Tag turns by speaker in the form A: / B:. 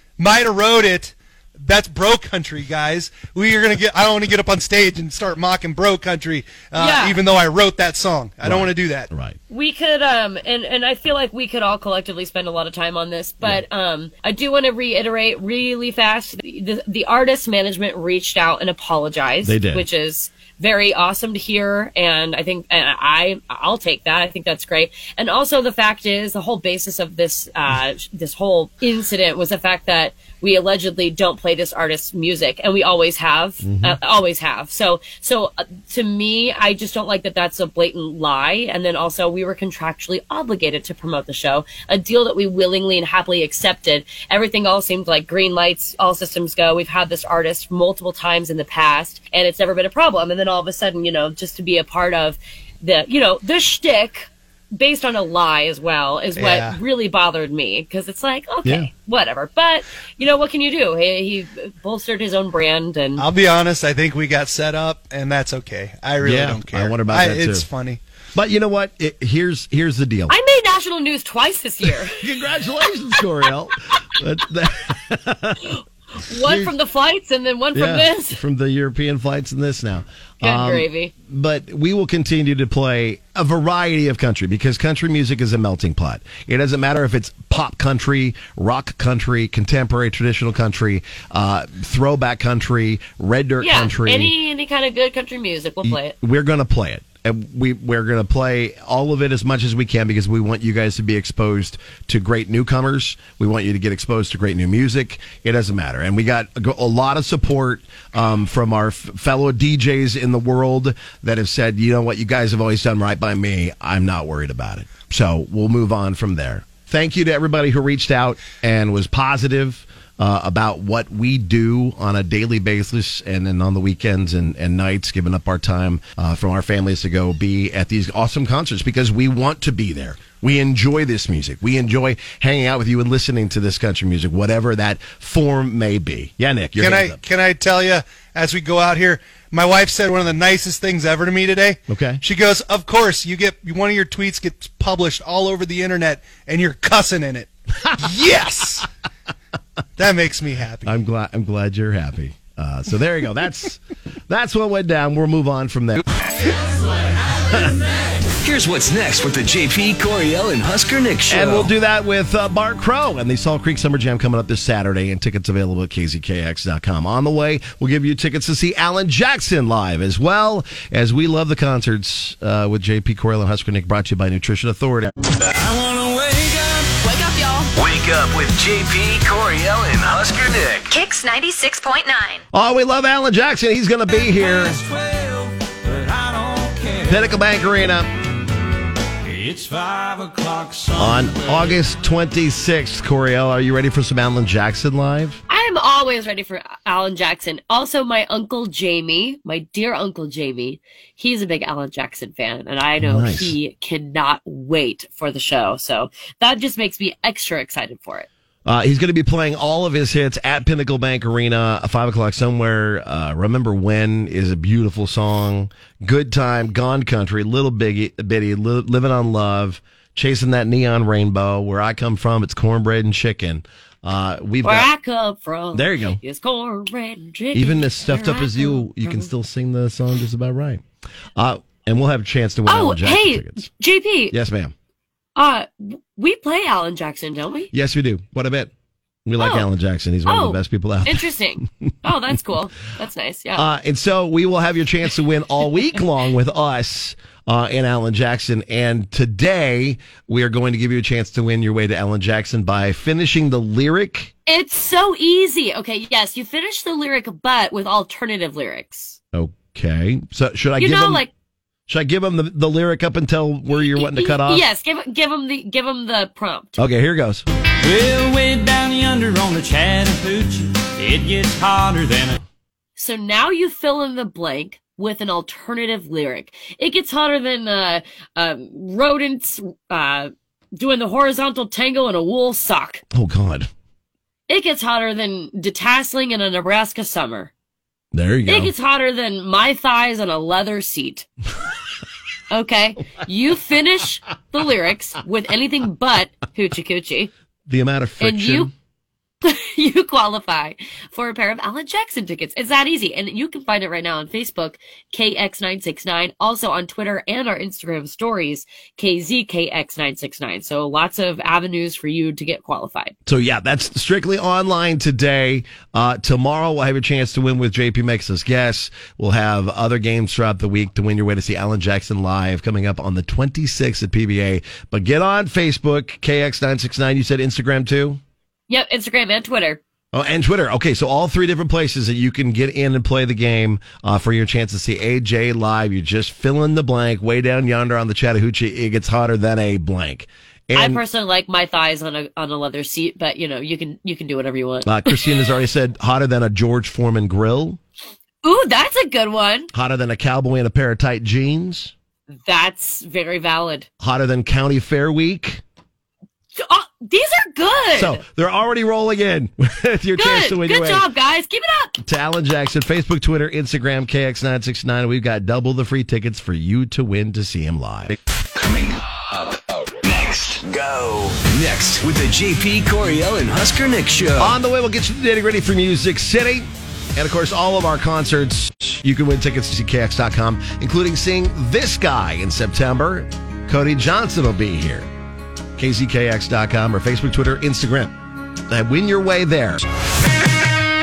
A: might have wrote it. That's bro country, guys. We are gonna get. I don't want to get up on stage and start mocking bro country, uh,
B: Yeah.
A: even though I wrote that song. I don't want to do that.
C: Right.
B: we could um and and i feel like we could all collectively spend a lot of time on this but um i do want to reiterate really fast the, the artist management reached out and apologized
C: They did.
B: which is very awesome to hear and i think and i i'll take that i think that's great and also the fact is the whole basis of this uh this whole incident was the fact that we allegedly don't play this artist's music and we always have
D: Mhm.
B: uh, always have. So so uh, to me i just don't like that that's a blatant lie. And then also we were contractually obligated to promote the show a deal that we willingly and happily accepted. Everything all seemed like green lights all systems go. We've had this artist multiple times in the past and it's never been a problem. And then all of a sudden you know just to be a part of the you know the shtick based on a lie as well is what
A: Yeah.
B: really bothered me because it's like okay
A: Yeah.
B: whatever but you know what can you do he, he bolstered his own brand and
A: I'll be honest. I think we got set up, and that's okay. I really
C: Yeah,
A: don't care.
C: I wonder about
A: I-
C: that, too.
A: It's funny.
C: But you know what? It, here's here's the deal.
B: I made national news twice this year
C: Congratulations, Coriel. That-
B: one from the flights and then one from
C: Yeah,
B: this
C: from the European flights and this now. Um,
B: gravy.
C: But we will continue to play a variety of country because country music is a melting pot. It doesn't matter if it's pop country, rock country, contemporary traditional country, uh, throwback country, red dirt
B: yeah
C: country.
B: any any kind of good country music we'll play it
C: We're going to play it. And we, we're going to play all of it as much as we can because we want you guys to be exposed to great newcomers. We want you to get exposed to great new music. It doesn't matter. And we got a, lot of support um, from our f- fellow DJs in the world that have said, you know what, you guys have always done right by me. I'm not worried about it. So we'll move on from there. Thank you to everybody who reached out and was positive uh, about what we do on a daily basis and then on the weekends and, and nights, giving up our time uh, from our families to go be at these awesome concerts because we want to be there. We enjoy this music. We enjoy hanging out with you and listening to this country music, whatever that form may be. Yeah, Nick,
A: Can I
C: up.
A: can I tell you as we go out here? My wife said one of the nicest things ever to me today.
C: Okay.
A: She goes, "Of course, you get one of your tweets gets published all over the internet, and you're cussing in it." yes, that makes me happy.
C: I'm glad. I'm glad you're happy. Uh, so there you go. That's that's what went down. We'll move on from there.
E: Here's what's next with the JP Coriel and Husker Nick show.
C: And we'll do that with uh, Bart Crow and the Salt Creek Summer Jam coming up this Saturday, and tickets available at kzkx.com. On the way, we'll give you tickets to see Alan Jackson live, as well as we love the concerts uh, with JP Coriel and Husker Nick, brought to you by Nutrition Authority.
E: Wake up, up with JP Coriel and Husker Nick.
F: Kicks 96.9.
C: Oh, we love Alan Jackson. He's going to be here. Pinnacle Bank Arena
G: It's five o'clock
C: on August 26th. Coriel, are you ready for some Alan Jackson live?
B: I'm always ready for Alan Jackson. Also, my uncle Jamie, my dear uncle Jamie, he's a big Alan Jackson fan, and I know
C: Nice.
B: he cannot wait for the show. So that just makes me extra excited for it.
C: Uh, he's going to be playing all of his hits at Pinnacle Bank Arena, uh, five o'clock somewhere. Uh, Remember when is a beautiful song. Good time, Gone Country, Little Biggie, Bitty, li- Living on Love, Chasing That Neon Rainbow. Where I come from, it's cornbread and chicken. Uh, we've
B: Where I
C: got
B: come from,
C: There you go.
B: Is cornbread and chicken.
C: even as stuffed
B: Where
C: up
B: I
C: as you, you can still sing the song just about right. Uh, and we'll have a chance to win
B: Oh,
C: Alan Jackson
B: hey,
C: tickets.
B: JP.
C: Yes, ma'am.
B: Uh, we play Alan Jackson, don't we?
C: Yes, we do. What a bit. We like
B: Oh.
C: Alan Jackson. He's one of
B: Oh,
C: the best people out there.
B: Interesting. oh, that's cool. That's nice. Yeah.
C: Uh, and so we will have your chance to win all week long with us uh, and Alan Jackson. And today we are going to give you a chance to win your way to Alan Jackson by finishing the lyric.
B: It's so easy. Okay, yes, you finish the lyric, but with alternative lyrics.
C: Okay. So should I
B: you
C: give
B: know,
C: him?
B: like
C: should I give him the, the lyric up until where you're wanting to cut off?
B: yes, give give him the give him the prompt.
C: Okay. Here goes.
G: Well, way down yonder on the Chattahoochee, it gets hotter than a.
B: So now you fill in the blank with an alternative lyric. It gets hotter than uh, uh, rodents uh, doing the horizontal tango in a wool sock.
C: Oh God.
B: It gets hotter than detasseling in a Nebraska summer.
C: There you
B: It
C: go.
B: gets hotter than my thighs on a leather seat. Okay, you finish the lyrics with anything but hoochie coochie,
C: the amount of friction.
B: and you you qualify for a pair of Alan Jackson tickets. It's that easy, and you can find it right now on Facebook, KX969, also on Twitter and our Instagram stories, KZKX969. So lots of avenues for you to get qualified.
C: So yeah, that's strictly online today. Uh, tomorrow we'll have a chance to win with JP makes us guess. We'll have other games throughout the week to win your way to see Alan Jackson live coming up on the 26th at PBA. But get on Facebook, KX969. You said Instagram too?
B: Yep, Instagram and Twitter.
C: Oh, and Twitter. Okay, so all three different places that you can get in and play the game uh, for your chance to see AJ live. You just fill in the blank way down yonder on the Chattahoochee. It gets hotter than a blank.
B: I personally like my thighs on a on a leather seat, but you know you can you can do whatever you want.
C: uh, has already said hotter than a George Foreman grill,
B: Ooh, that's a good one.
C: hotter than a cowboy in a pair of tight jeans.
B: That's very valid.
C: Hotter than County Fair Week.
B: Oh, these are good.
C: So they're already rolling in with your chance to win
B: Good
C: your way
B: job, guys. Keep it up.
C: to Alan Jackson. Facebook, Twitter, Instagram, KX969. We've got double the free tickets for you to win to see him live.
E: Coming up next. Go. Next with the JP Coriel and Husker Nick show.
C: On the way, we'll get you the nitty gritty for Music City. And of course, all of our concerts, you can win tickets to CKX.com, including seeing this guy in September. Cody Johnson will be here. KZKX.com or Facebook, Twitter, Instagram. And win your way there.